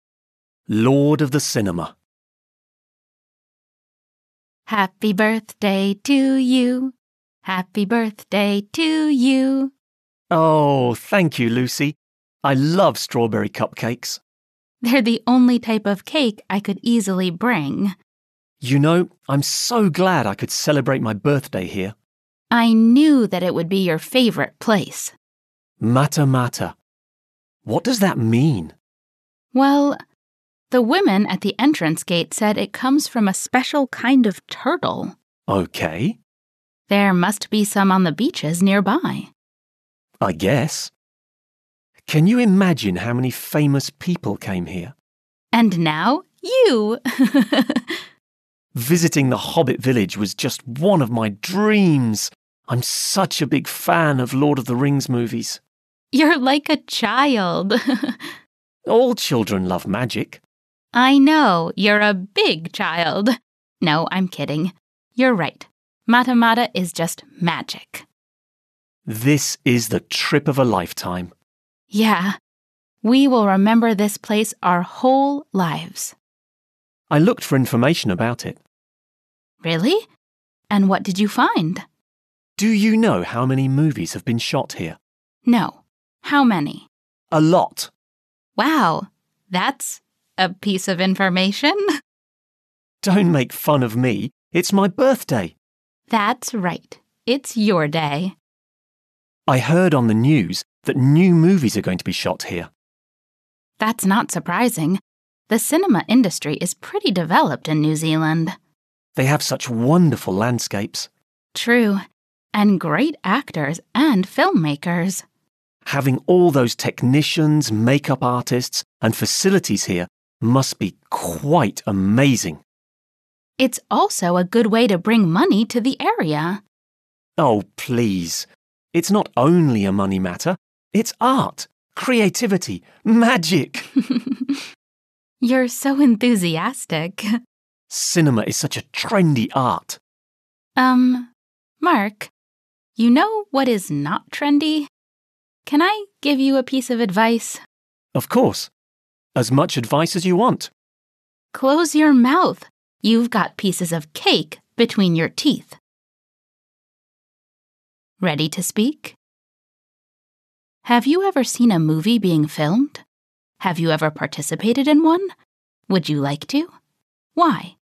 Lord of the Cinema. Happy birthday to you. Happy birthday to you. Oh, thank you, Lucy. I love strawberry cupcakes. They're the only type of cake I could easily bring. You know, I'm so glad I could celebrate my birthday here. I knew that it would be your favorite place. Mata Mata. What does that mean? Well, the women at the entrance gate said it comes from a special kind of turtle. Okay, There must be some on the beaches nearby. I guess. Can you imagine how many famous people came here? And now, you! Visiting the Hobbit village was just one of my dreams. I'm such a big fan of Lord of the Rings movies. You're like a child. All children love magic. I know, you're a big child. No, I'm kidding. You're right. Mata Mata is just magic. This is the trip of a lifetime. Yeah. We will remember this place our whole lives. I looked for information about it. Really? And what did you find? Do you know how many movies have been shot here? No. How many? A lot. Wow. That's a piece of information. Don't make fun of me. It's my birthday. That's right. It's your day. I heard on the news that new movies are going to be shot here. That's not surprising. The cinema industry is pretty developed in New Zealand. They have such wonderful landscapes. True. And great actors and filmmakers. Having all those technicians, makeup artists, and facilities here must be quite amazing. It's also a good way to bring money to the area. Oh, please. It's not only a money matter, it's art, creativity, magic. You're so enthusiastic. Cinema is such a trendy art. Um, Mark, you know what is not trendy? Can I give you a piece of advice? Of course. As much advice as you want. Close your mouth. You've got pieces of cake between your teeth. Ready to speak? Have you ever seen a movie being filmed? Have you ever participated in one? Would you like to? Why?